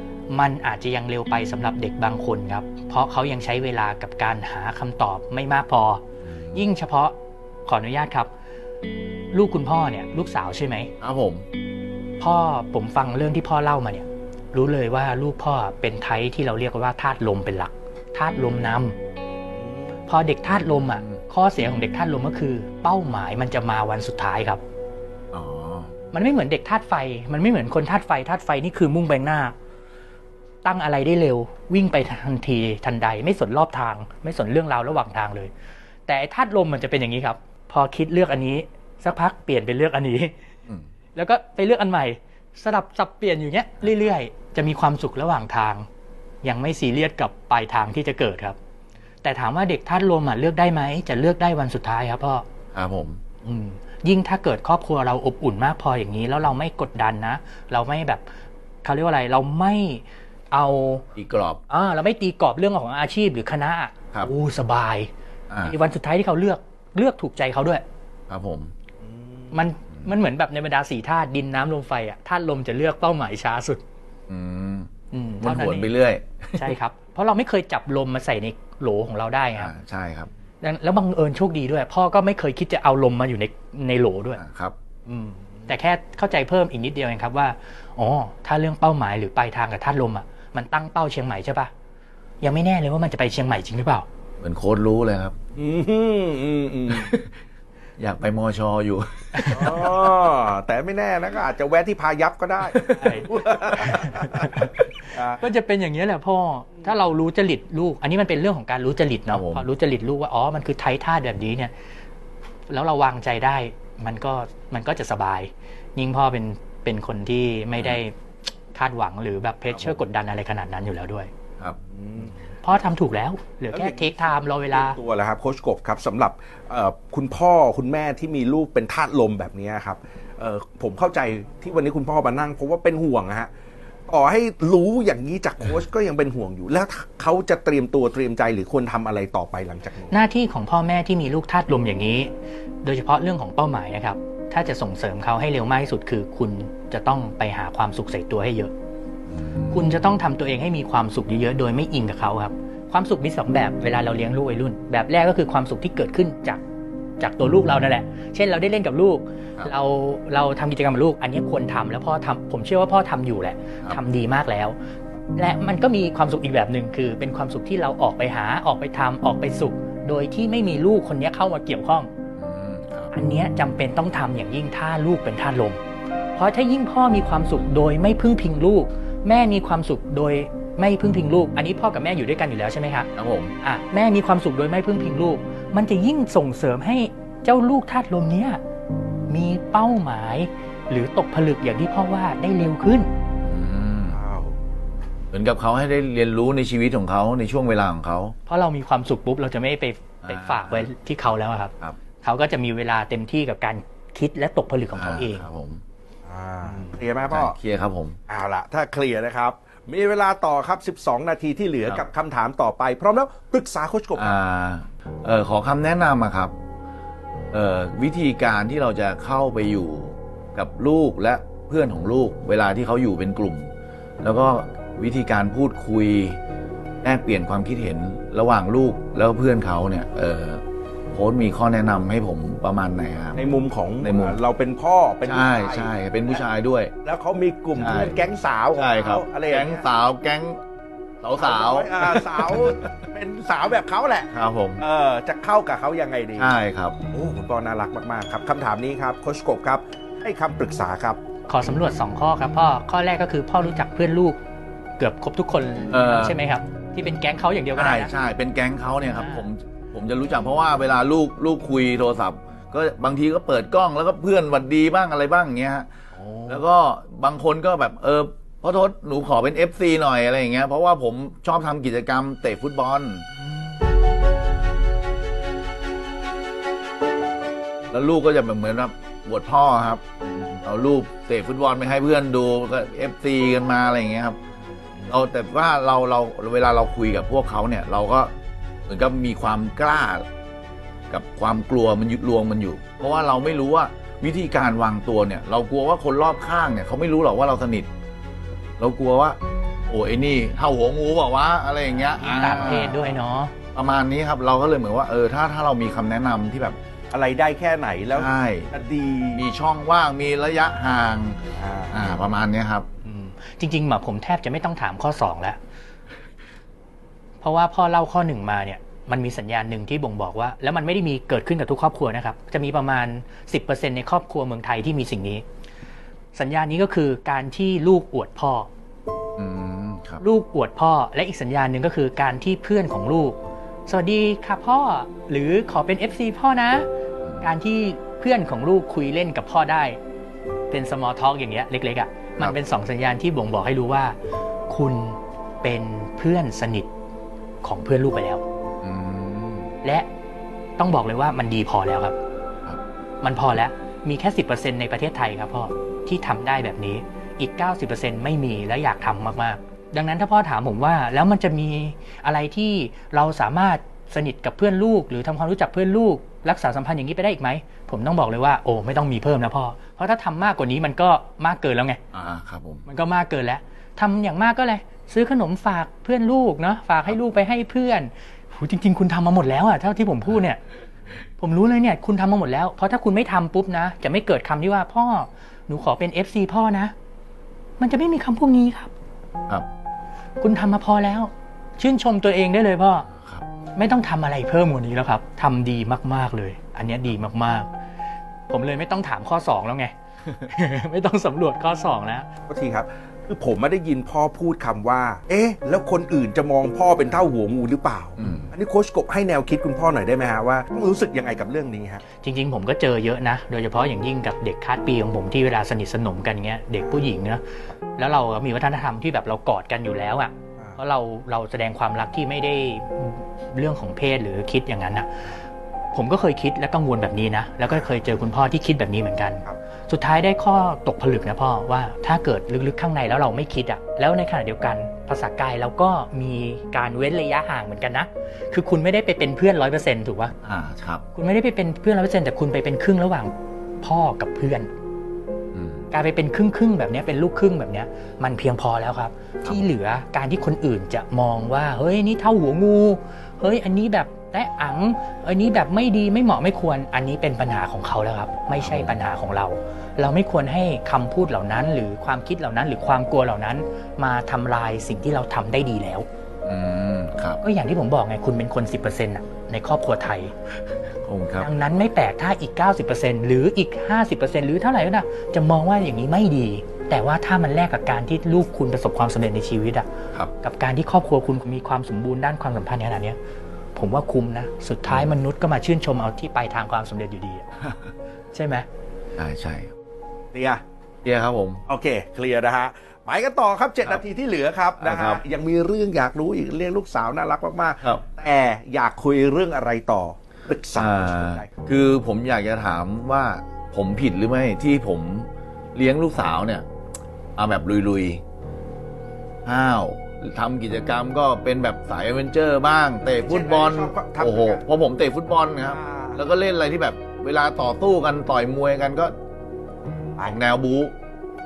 มันอาจจะยังเร็วไปสำหรับเด็กบางคนครับ เพราะเขายังใช้เวลากับการหาคำตอบไม่มากพอ ยิ่งเฉพาะขออนุญาตครับ ลูกคุณพ่อเนี่ยลูกสาวใช่ไหม ครับผม พ่อผมฟังเรื่องที่พ่อเล่ามาเนี่ย รู้เลยว่าลูกพ่อเป็นไทยที่เราเรียกว่าธาตุลมเป็นหลักธาตุลมนำพอเด็กธาตุลมอ่ะ อืม ข้อเสียของเด็กธาตุลมก็คือ เป้าหมายมันจะมาวันสุดท้ายครับ อ๋อ มันไม่เหมือนเด็กธาตุไฟ มันไม่เหมือนคนธาตุไฟธาตุไฟนี่คือมุ่งไปข้างหน้า ตั้งอะไรได้เร็ว วิ่งไปทันทีทันใด ไม่สนรอบทาง ไม่สนเรื่องราวระหว่างทางเลย แต่ไอ้ธาตุลมมันจะเป็นอย่างนี้ครับ พอคิดเลือกอันนี้ สักพักเปลี่ยนไปเลือกอันนี้ อืม แล้วก็ไปเลือกอันใหม่ สลับสับเปลี่ยนอยู่เนี้ยเรื่อยๆ จะมีความสุขระหว่างทาง ยังไม่ซีเรียสกับปลายทางที่จะเกิดครับ แต่ถามว่าเด็กธาตุลมอ่ะเลือกได้ไหมจะเลือกได้วันสุดท้ายครับพ่อ ครับผม อืมยิ่งถ้าเกิดครอบครัวเราอบอุ่นมากพออย่างนี้ แล้วเราไม่กดดันนะ เราไม่แบบเขาเรียกว่าอะไรเราไม่เอา อีกกรอบ อ่าเราไม่ตีกรอบเรื่องของอาชีพหรือคณะ ครับ อู้สบาย อ่า ในวันสุดท้ายที่เขาเลือกเลือกถูกใจเขาด้วย ครับผม มันมันเหมือนแบบในบรรดาสี่ธาตุดินน้ำลมไฟอ่ะธาตุลมจะเลือกเป้าหมายช้าสุด อืม อืม มันหเท่านั้น วนไป เอง เรื่อย ใช่ครับ เพราะเราไม่เคยจับลมมาใส่ในโหลของเราได้ไง อ่า ครับ ใช่ครับ ดังแล้วบังเอิญโชคดีด้วย พ่อก็ไม่เคยคิดจะเอาลมมาอยู่ในในโหลด้วย อ่าครับ อืมแต่แค่เข้าใจเพิ่มอีกนิดเดียวเองครับว่า อ๋อ ถ้าเรื่องเป้าหมายหรือปลายทางกับท่านลมอ่ะ มันตั้งเป้าเชียงใหม่ใช่ปะยังไม่แน่เลยว่ามันจะไปเชียงใหม่จริงหรือเปล่า เหมือนโค้ดรู้เลยครับ อืมอืมอืมอืม อยากไปมอชออยู่ อ๋อแต่ไม่แน่นะก็อาจจะแวะที่พายัพก็ ได้ ใช่ อ่ะ ก็จะเป็นอย่างนี้ยแหละพ่อ ถ้าเรารู้จริตลูก อันนี้มันเป็นเรื่องของการรู้จริต ครั เนาะ บผม พอรู้จริตลูกว่า อ๋อ มันคือไทยท่าสแบบนี้เนี่ย แล้วเราวางใจได้ มันก็ มันก็จะสบาย ยิ่งพ่อเป็น เป็นคนที่ไม่ได้คาดหวังหรือแบบเพรสเชอร์กดดันอะไรขนาดนั้นอยู่แล้วด้วย ครับ พ่อทำถูกแล้ว เหลือแค่ แล้วอย่าง เทคไทม์รอเวลา ตัวแล้วครับโคชกบครับสำหรับเอ่อคุณพ่อคุณแม่ที่มีลูกเป็นธาตุลมแบบนี้ครับเอ่อผมเข้าใจที่วันนี้คุณพ่อมานั่งเพราะว่าเป็นห่วงนะฮะต่อให้รู้อย่างนี้จากโค้ชก็ยังเป็นห่วงอยู่ แล้วเขาจะเตรียมตัวเตรียมใจหรือควรทำอะไรต่อไปหลังจากนี้ หน้าที่ของพ่อแม่ที่มีลูกทาสลมอย่างนี้ โดยเฉพาะเรื่องของเป้าหมายนะครับ ถ้าจะส่งเสริมเขาให้เร็วมากที่สุดคือ คุณจะต้องไปหาความสุขใส่ตัวให้เยอะ คุณจะต้องทำตัวเองให้มีความสุขเยอะๆ โดยไม่อิงกับเขาครับ ความสุขมีสองแบบเวลาเราเลี้ยงลูกวัยรุ่น แบบแรกก็คือความสุขที่เกิดขึ้นจากจากตัวลูกเรานั่นแหละ เช่นเราได้เล่นกับลูก ครับ เราเราทำกิจกรรมกับลูก อันนี้ควรทำแล้วพ่อทำผมเชื่อว่าพ่อทำอยู่แหละ ครับ ทำดีมากแล้ว และมันก็มีความสุขอีกแบบหนึ่งคือ เป็นความสุขที่เราออกไปหาออกไปทำออกไปสุข โดยที่ไม่มีลูกคนเนี้ยเข้ามาเกี่ยวข้อง อืมครับ อันเนี้ยจำเป็นต้องทำอย่างยิ่งถ้าลูกเป็นท่าสลม เพราะถ้ายิ่งพ่อมีความสุขโดยไม่พึ่งพิงลูก แม่มีความสุขโดยไม่พึ่งพิงลูก อันนี้พ่อกับแม่อยู่ด้วยกันอยู่แล้วใช่ไหมคะ ครับผม อ่ะแม่มีความสุขโดยไม่พึ่งพิงลูก มันจะยิ่งส่งเสริมให้เจ้าลูกท่าสลมเนี้ยมีเป้าหมาย หรือตกผลึกอย่างที่พ่อว่าได้เร็วขึ้น อืมเหมือนกับเขาให้ได้เรียนรู้ในชีวิตของเขาในช่วงเวลาของเขา เพราะเรามีความสุขปุ๊บเราจะไม่ไปไป อ่า ฝากไว้ที่เขาแล้วอะครับ ครับ เขาก็จะมีเวลาเต็มที่กับการคิดและตกผลึกของเขาเอง ครับผม อ่าเคลียร์ไหม อาจา พ่อ รย์เคลียร์ครับผม เอาละถ้าเคลียร์นะครับ มีเวลาต่อครับ 12 นาทีที่เหลือ ครับ กับคำถามต่อไป พร้อมแล้วปรึกษาโคชกบ อ่าเออขอคำแนะนำอะครับเออวิธีการที่เราจะเข้าไปอยู่กับลูกและเพื่อนของลูก เวลาที่เขาอยู่เป็นกลุ่ม แล้วก็วิธีการพูดคุยแลกเปลี่ยนความคิดเห็นระหว่างลูกแล้วเพื่อนเขาเนี่ยเออโค้ชมีข้อแนะนำให้ผมประมาณไหนครับ ในมุมของ ในมุม เราเป็นพ่อเป็นผู้ ใช่ ชาย ใช่เป็นผู้ชายด้วย แล้วเขามีกลุ่ม ใช่ เพื่อนแก๊งสาวของ ใช่ครั เขา บ อะไรอย่า แก๊ง เย สาวแก๊งสาวสาวๆ อ่สาวเป็นสาวแบบเขาแหละ ครับผม เออจะเข้ากับเขายังไงดี ใช่ครับ โอ้คุณปอน่ารักมาก ๆ ครับคำถามนี้ครับโคชกบครับ ให้คำปรึกษาครับ ขอสำรวจ 2 ข้อครับพ่อ ข้อแรกก็คือพ่อรู้จักเพื่อนลูก เกือบครบทุกคน เออ ใช่ไหมครับ ที่เป็นแก๊งเขาอย่างเดียวก็ ใช่ ได้นะ ใช่เป็นแก๊งเขาเนี่ยครับ อ่า ผมผมจะรู้จักเพราะว่าเวลาลูกลูกคุยโทรศัพท์ ก็บางทีก็เปิดกล้องแล้วก็เพื่อนหวัดดีบ้างอะไรบ้างอย่างเงี้ยฮะแล้วก็บางคนก็แบบเออพ่อทศหนูขอเป็น FC หน่อยอะไรอย่างเงี้ยเพราะว่าผมชอบทำกิจกรรมเตะฟุตบอล แล้วลูกก็จะแบบเหมือนแบบบวชพ่อครับ เอารูปเตะฟุตบอลไปให้เพื่อนดูก็เอฟซีกันมาอะไรอย่างเงี้ยครับเราแต่ว่าเราเราเวลาเราคุยกับพวกเขาเนี่ย เราก็เหมือนกับมีความกล้า กับความกลัวมันยุดรวงมันอยู่ เพราะว่าเราไม่รู้ว่าวิธีการวางตัวเนี่ย เรากลัวว่าคนรอบข้างเนี่ยเขาไม่รู้หรอกว่าเราสนิท เรากลัวว่า โอ้ไอ้นี่เท่าหัวงูบอกว่าวะอะไรอย่างเงี้ยอ่ ต่างเพศด้วยเนาะ ประมาณนี้ครับ เราก็เลยเหมือนว่าเออถ้าถ้าเรามีคำแนะนำที่แบบ อะไรได้แค่ไหนแล้ว ใช่ ดี มีช่องว่างมีระยะห่าง อ่า อ่าประมาณเนี้ยครับ อืมจริงๆหมาผมแทบจะไม่ต้องถามข้อสองแล้ว เพราะว่าพ่อเล่าข้อหนึ่งมาเนี่ย มันมีสัญญาณหนึ่งที่บ่งบอกว่า แล้วมันไม่ได้มีเกิดขึ้นกับทุกครอบครัวนะครับ จะมีประมาณ 10%ในครอบครัวเมืองไทยที่มีสิ่งนี้ สัญญาณนี้ก็คือการที่ลูกอวดพ่อ อืมครับ ลูกอวดพ่อ และอีกสัญญาณหนึ่งก็คือการที่เพื่อนของลูก สวัสดีค่ะพ่อ หรือขอเป็น FC พ่อนะ การที่เพื่อนของลูกคุยเล่นกับพ่อได้ เป็น small talk อย่างเงี้ยเล็กๆอะ่ะมันเป็นสองสัญญาณที่บ่งบอกให้รู้ว่า คุณเป็นเพื่อนสนิทของเพื่อนลูกไปแล้ว อืม และต้องบอกเลยว่ามันดีพอแล้วครับ ครับ มันพอแล้ว มีแค่ 10%ในประเทศไทยครับพ่อ ที่ทำได้แบบนี้ อีก 90%ไม่มีและอยากทำมากๆ ดังนั้นถ้าพ่อถามผมว่า แล้วมันจะมีอะไรที่เราสามารถสนิทกับเพื่อนลูก หรือทำความรู้จักเพื่อนลูก รักษาสัมพันธ์อย่างนี้ไปได้อีกไหม ผมต้องบอกเลยว่า โอ้ไม่ต้องมีเพิ่มแล้วพ่อ เพราะถ้าทำมากกว่านี้มันก็มากเกินแล้วไง อ่าครับผม มันก็มากเกินแล้วทำอย่างมากก็เลยซื้อขนมฝากเพื่อนลูกเนาะฝากให้ลูกไปให้เพื่อนหูจริง ๆ คุณทำมาหมดแล้วอะเท่าที่ผมพูดเนี่ย ผมรู้เลยเนี่ย คุณทำมาหมดแล้ว เพราะถ้าคุณไม่ทำปุ๊บนะ จะไม่เกิดคำที่ว่าพ่อ หนูขอเป็น FC พ่อนะ มันจะไม่มีคำพวกนี้ครับ ครับ คุณทำมาพอแล้ว ชื่นชมตัวเองได้เลยพ่อ ครับ ไม่ต้องทำอะไรเพิ่มกว่านี้แล้วครับ ทำดีมากๆเลย อันเนี้ยดีมากๆ ผมเลยไม่ต้องถามข้อสอง แล้วไง ไม่ต้องสำรวจข้อสองแล้ว ก็ทีครับคือผมไม่ได้ยินพ่อพูดคำว่า เอ๊ะ แล้วคนอื่นจะมองพ่อเป็นเท่าหัวงูหรือเปล่า อืม อันนี้โค้ชกบให้แนวคิดคุณพ่อหน่อยได้ไหมฮะว่าต้องรู้สึกยังไงกับเรื่องนี้ฮะ จริงๆ ผมก็เจอเยอะนะ โดยเฉพาะอย่างยิ่งกับเด็กคาดปีของผมที่เวลาสนิทสนมกันเงี้ย เด็กผู้หญิงนะ แล้วเรามีวัฒนธรรมที่แบบเรากอดกันอยู่แล้วอะ่ะ เพราะเราเราแสดงความรักที่ไม่ได้เรื่องของเพศหรือคิดอย่างนั้นอ่ะ ผมก็เคยคิดและกังวลแบบนี้นะ แล้วก็เคยเจอคุณพ่อที่คิดแบบนี้เหมือนกัน ครับ สุดท้ายได้ข้อตกผลึกนะพ่อว่าถ้าเกิดลึกๆข้างในแล้วเราไม่คิดอะ่ะ แล้วในขณะเดียวกันภาษากายเราก็มีการเว้นระยะห่างเหมือนกันนะ คือคุณไม่ได้ไปเป็นเพื่อนร้อยเปอร์เซ็นต์ถูกปะ อ่าครับ คุณไม่ได้ไปเป็นเพื่อนร้อยเปอร์เซ็นต์แต่คุณไปเป็นครึ่งระหว่างพ่อกับเพื่อน อืม การไปเป็นครึ่งครึ่งๆแบบเนี้ยเป็นลูกครึ่งแบบเนี้ยมันเพียงพอแล้วครับ ครับ ที่เหลือการที่คนอื่นจะมองว่า เฮ้ยนี่เท่าหัวงูเฮ้ยอันนี้แบบแตะอังอันนี้แบบไม่ดีไม่เหมาะไม่ควรอันนี้เป็นปัญหาของเขาแล้วครับ ไม่ใช่ปัญหาของเรา เราไม่ควรให้คำพูดเหล่านั้น หรือความคิดเหล่านั้น หรือความกลัวเหล่านั้น มาทำลายสิ่งที่เราทำได้ดีแล้ว อืมครับ ก็อย่างที่ผมบอกไงคุณเป็นคน 10%น่ะในครอบครัวไทย ขอบคุณครับ ดังนั้นไม่แปลกถ้าอีก 90%หรืออีก 50%หรือเท่าไหร่ก็ได้จะมองว่าอย่างนี้ไม่ดี แต่ว่าถ้ามันแลกกับการที่ลูกคุณประสบความสำเร็จในชีวิตอะ ครับ กับการที่ครอบครัวคุณมีความสมบูรณ์ด้านความสัมพันธ์ในขนาดเนี้ยผมว่าคุ้มนะ สุดท้ายมนุษย์ก็มาชื่นชมเอาที่ปลายทางความสำเร็จอยู่ดี อะใช่ไหม ใช่ใช่ เตีย เดียครับผม โอเค เคลียร์นะฮะไปกันต่อครับ ค7รับ นาทีที่เหลือครับนะ ครั ฮะ บ ยังมีเรื่องอยากรู้อีกเรื่องลูกสาวน่ารักมาก ครับ ๆแต่อยากคุยเรื่องอะไรต่อปรึกษา อ่า โค้ชกบได้ครับ คือผมอยากจะถามว่าผมผิดหรือไม่ที่ผมเลี้ยงลูกสาวเนี่ย เอาแบบลุยๆห้าวทำกิจกรรมก็เป็นแบบสายเอดเวนเจอร์บ้างเตะฟุตบอลโอ้โหเพราะผมเตะฟุตบอลนะครับ แล้วก็เล่นอะไรที่แบบเวลาต่อสู้กันต่อยมวยกันก็ออกแนวบู๊